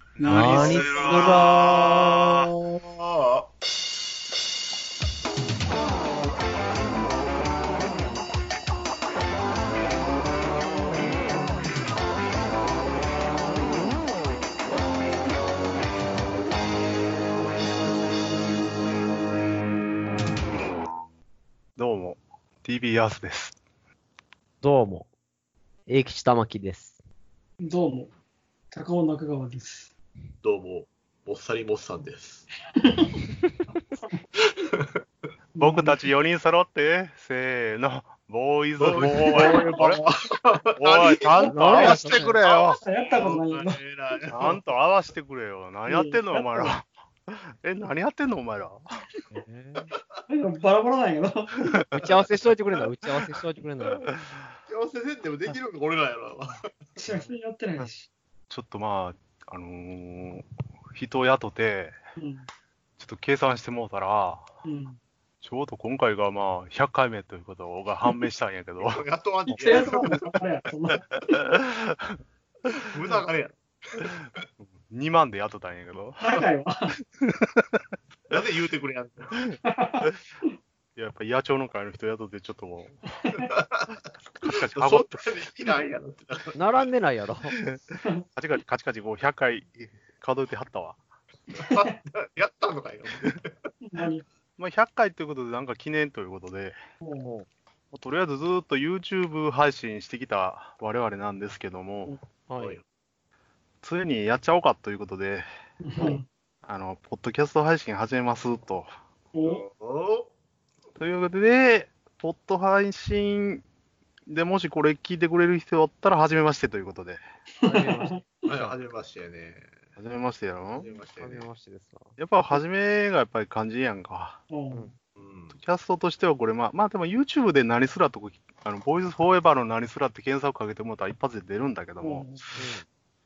何何するするわわーどうも、TB アースです。どうも。英吉玉木です。どうも、高尾中川です。どうも、もっさりもっさんです。僕たち4人揃って、せーの、ボーイズフォーエバー。おおい、いちゃんと合わせてくれよ。やったことないよ な。ちゃんと合わせてくれよ。何やってんの、お前ら。え、何やってんの、お前ら。バラバラなんやな。打ち合わせしといてくれな、打ち合わせしといてくれな。幸せせんでもできるのが俺らやろ。 仕事にやってないし。ちょっとまあ、あのー、人を雇って、うん。ちょっと計算してもうたら、うん。ちょうど今回がまあ、100回目ということが判明したんやけど、 やっとわんねん一応やったことないや、そんな。無駄がね2万で雇ったんやけど、高いわ。や。なぜ言うてくれやん。いややっぱ野鳥の会の人雇って、ちょっともう、 カチカチそハんマっなてにいないやろって。並んでないやろ。カチカチカチカチこう100回数えてはったわ。やったのかよ。何まあ、100回ということで、なんか記念ということで、もとりあえずずっと YouTube 配信してきた我々なんですけどうもん、はい。ついにやっちゃおうかということで、う。うん。あの、ポッドキャスト配信始めますと。おおということで、ポッド配信でもしこれ聞いてくれる人おったら、初めましてということで。はい、はじめましてやね。初めましてやはろじめましてやはじねめ。ましてですな。やっぱ初めがやっぱり肝心やんか。うん。うんキャストとしてはこれ、まあ、まあでも YouTube で何すらとか、あの、ボイスフォーエバーの何すらって検索かけてもらったら一発で出るんだけども、